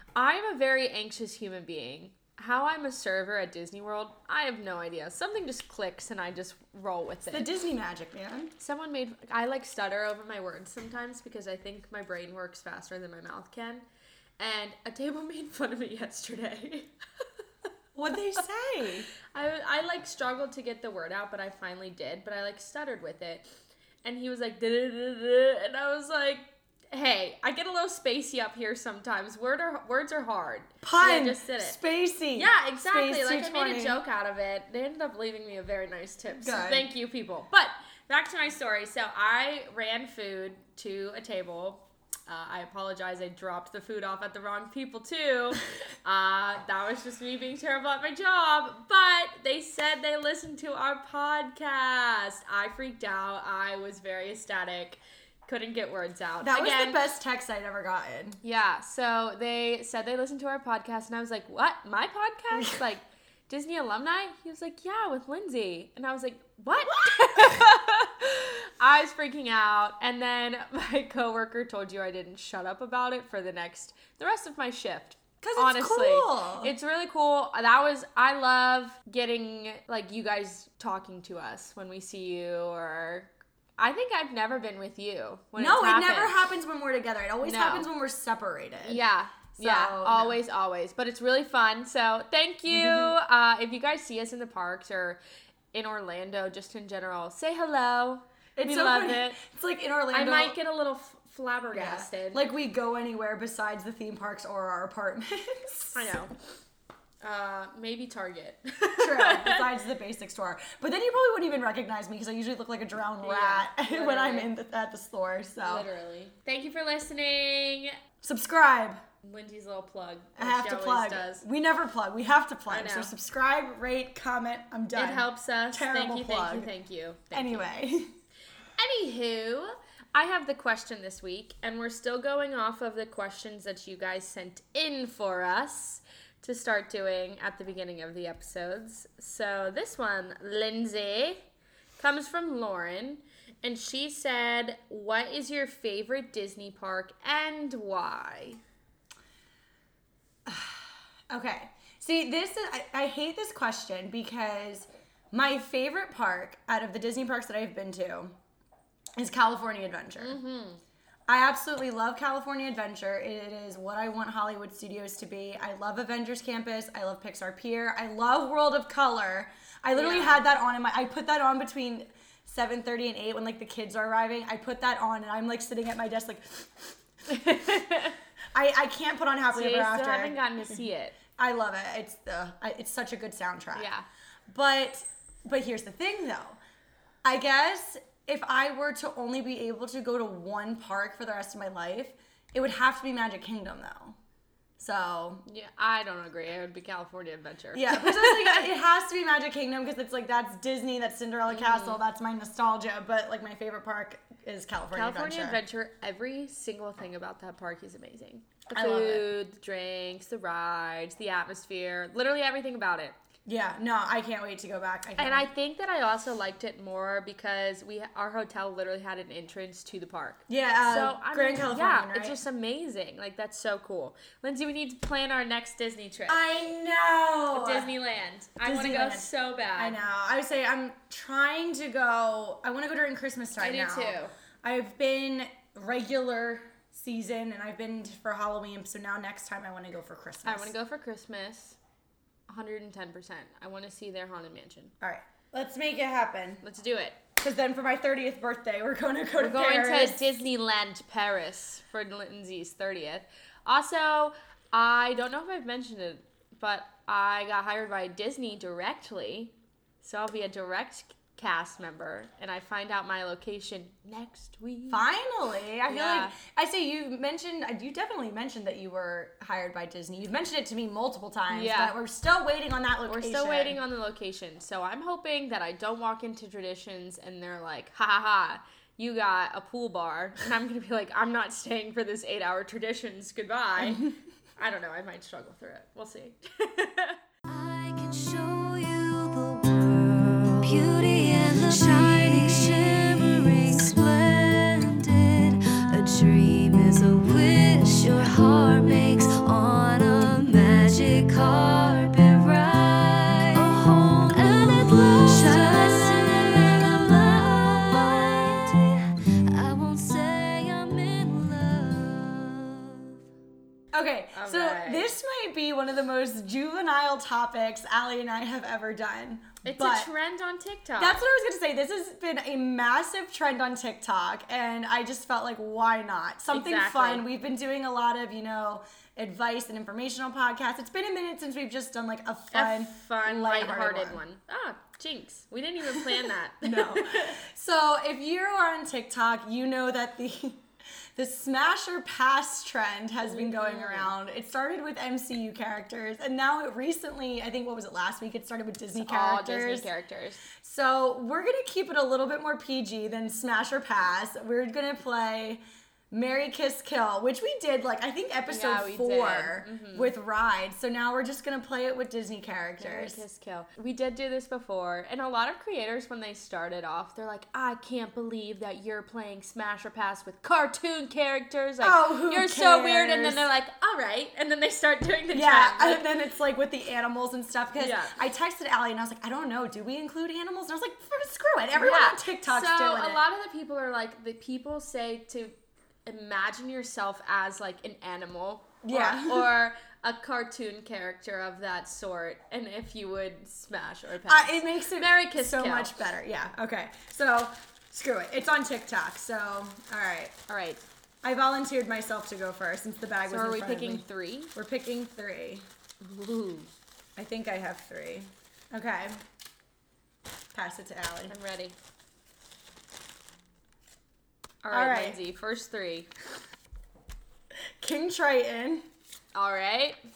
I'm a very anxious human being. How I'm a server at Disney World, I have no idea. Something just clicks and I just roll with The it. Disney magic, man. Someone made I like stutter over my words sometimes because I think my brain works faster than my mouth can. And a table made fun of me yesterday. What'd they say? I, I like struggled to get the word out, but I finally did. But I like stuttered with it, and he was like, "Duh-duh-duh-duh," and I was like, "Hey, I get a little spacey up here sometimes. Word are words are hard." Pun. And I just did it. Spacey. Yeah, exactly. Space like I made 220. a joke out of it. They ended up leaving me a very nice tip. So Good. thank you, people. But back to my story. So I ran food to a table. Uh, I apologize. I dropped the food off at the wrong people too. uh, that was just me being terrible at my job. But they said they listened to our podcast. I freaked out. I was very ecstatic. Couldn't get words out. That was Again, the best text I'd ever gotten. yeah, so they said they listened to our podcast, and I was like, "What? My podcast? like Disney alumni?" He was like, "Yeah, with Lindsay," and I was like, "What?" I was freaking out, and then my coworker told you I didn't shut up about it for the next the rest of my shift. 'Cause it's Honestly, cool. it's really cool. That was I love getting like you guys talking to us when we see you, or I think I've never been with you. When no, it's it never happened. happens when we're together. It always No. happens when we're separated. Yeah. yeah, So, no. always, always. But it's really fun. So thank you. uh, if you guys see us in the parks or in Orlando, just in general, say hello. It's we so love funny. it. It's like in Orlando. I might get a little f- Yeah. flabbergasted. Like we go anywhere besides the theme parks or our apartments. I know. Uh, maybe Target. True. Besides the basic store, but then you probably wouldn't even recognize me because I usually look like a drowned Yeah, rat when I'm literally. in the, at the store. So Literally. Thank you for listening. subscribe. Lindsay's little plug. I which have she to always plug. Does. We never plug. We have to plug. know. So subscribe, rate, comment. I'm It done. helps us. Terrible thank you, plug. thank you, thank you. Thank you. Anyway, Anywho, I have the question this week, and we're still going off of the questions that you guys sent in for us to start doing at the beginning of the episodes. So this one, Lindsay, comes from Lauren, and she said, What is your favorite Disney park and why? okay. See, this is I, I hate this question because my favorite park out of the Disney parks that I've been to is California Adventure. Mm-hmm. I absolutely love California Adventure. It is what I want Hollywood Studios to be. I love Avengers Campus. I love Pixar Pier. I love World of Color. I literally Yeah. had that on in my. I put that on between. 7:30 and 8 when like the kids are arriving. I put that on and I'm like sitting at my desk like I, I can't put on Happily So you Ever still haven't After. gotten to see it. I love it. It's the I, it's such a good soundtrack. Yeah. But but here's the thing though. I guess if I were to only be able to go to one park for the rest of my life, it would have to be Magic Kingdom though. So Yeah, I don't agree. It would be California Adventure. yeah, but just like it has to be Magic Kingdom because it's like that's Disney, that's Cinderella Mm. Castle, that's my nostalgia. But like my favorite park is California, California Adventure. Adventure. every single thing about that park is amazing. The I love it. food, the drinks, the rides, the atmosphere, literally everything about it. Yeah, no, I can't wait to go back. I can't And I think that I also liked it more because we our hotel literally had an entrance to the park. yeah, uh, Grand mean, California, yeah, right? it's just amazing. Like that's so cool. Lindsay, we need to plan our next Disney trip. I know. Disneyland. I want to go Disneyland. so bad. I know. I would say I'm trying to go. I want to go during Christmas time do now. too. I've been regular season and I've been for Halloween, so now next time I want to go for Christmas. I want to go for Christmas. 110%. I want to see their haunted mansion. All right, let's make it happen. Let's do it. Because then for my 30th birthday, we're going to go to Going Paris. to Disneyland Paris for Lindsay's 30th. Also, I don't know if I've mentioned it, but I got hired by Disney directly. So I'll be a direct cast member and I find out my location next week. Finally, I feel Yeah. like I say you mentioned uh, you definitely mentioned that you were hired by Disney. You've mentioned it to me multiple times. Yeah. but we're still waiting on that We're location. still waiting on the location. So I'm hoping that I don't walk into traditions and they're like, ha ha ha, you got a pool bar, and I'm gonna be like, I'm not staying for this eight hour traditions. Goodbye. I don't know. I might struggle through it. We'll see. I can show you the world. Beauty and the shining, shimmering, splendid. A dream is a wish your heart makes on a magic carpet ride. A home and it looks light. I won't say I'm in love. Okay, so right. this might be one of the most juvenile topics Allie and I have ever done. It's but a trend on TikTok. That's what I was gonna say. This has been a massive trend on TikTok, and I just felt like, why not? Something Exactly. fun. We've been doing a lot of, you know, advice and informational podcasts. It's been a minute since we've just done like a fun, a fun, lighthearted lighthearted one. Ah, jinx. We didn't even plan that. No. so if you are on TikTok, you know that the the smasher pass trend has been going Mm-hmm. around. It started with MCU characters, and now it recently, I think what was it last week? It started with Disney All characters. Disney characters. So we're gonna keep it a little bit more PG than smash or pass. We're gonna play. Mary Kiss Kill, which we did like I think episode Yeah, we did. Mm-hmm. 4 with Ride. So now we're just going to play it with Disney characters. Kiss kill. We did do this before, and a lot of creators when they started off, they're like, "I can't believe that you're playing Smash or Pass with cartoon characters. Like, Oh, who you're so weird." And cares? then they're like, "All right," and then they start doing the Yeah, trend. and then it's like with the animals and stuff. Because Yeah. I texted Allie and I was like, I don't know, do we include animals? And I was like, "F- screw it, everyone on TikTok's so doing a it. lot of the people are like the people say to imagine yourself as like an animal or- Yeah. or, a cartoon character of that sort and if you would smash or Uh, pass it makes it Mary Kiss so Kill. much better. Yeah. Okay. So screw it, it's on TikTok. So all right, all right I volunteered myself to go first since the bag so was. are in we front of picking me. three We're picking three. Ooh, I think I have three. Okay. Pass it to Allie. i'm ready all All right, right. lindsay first three King Triton, all right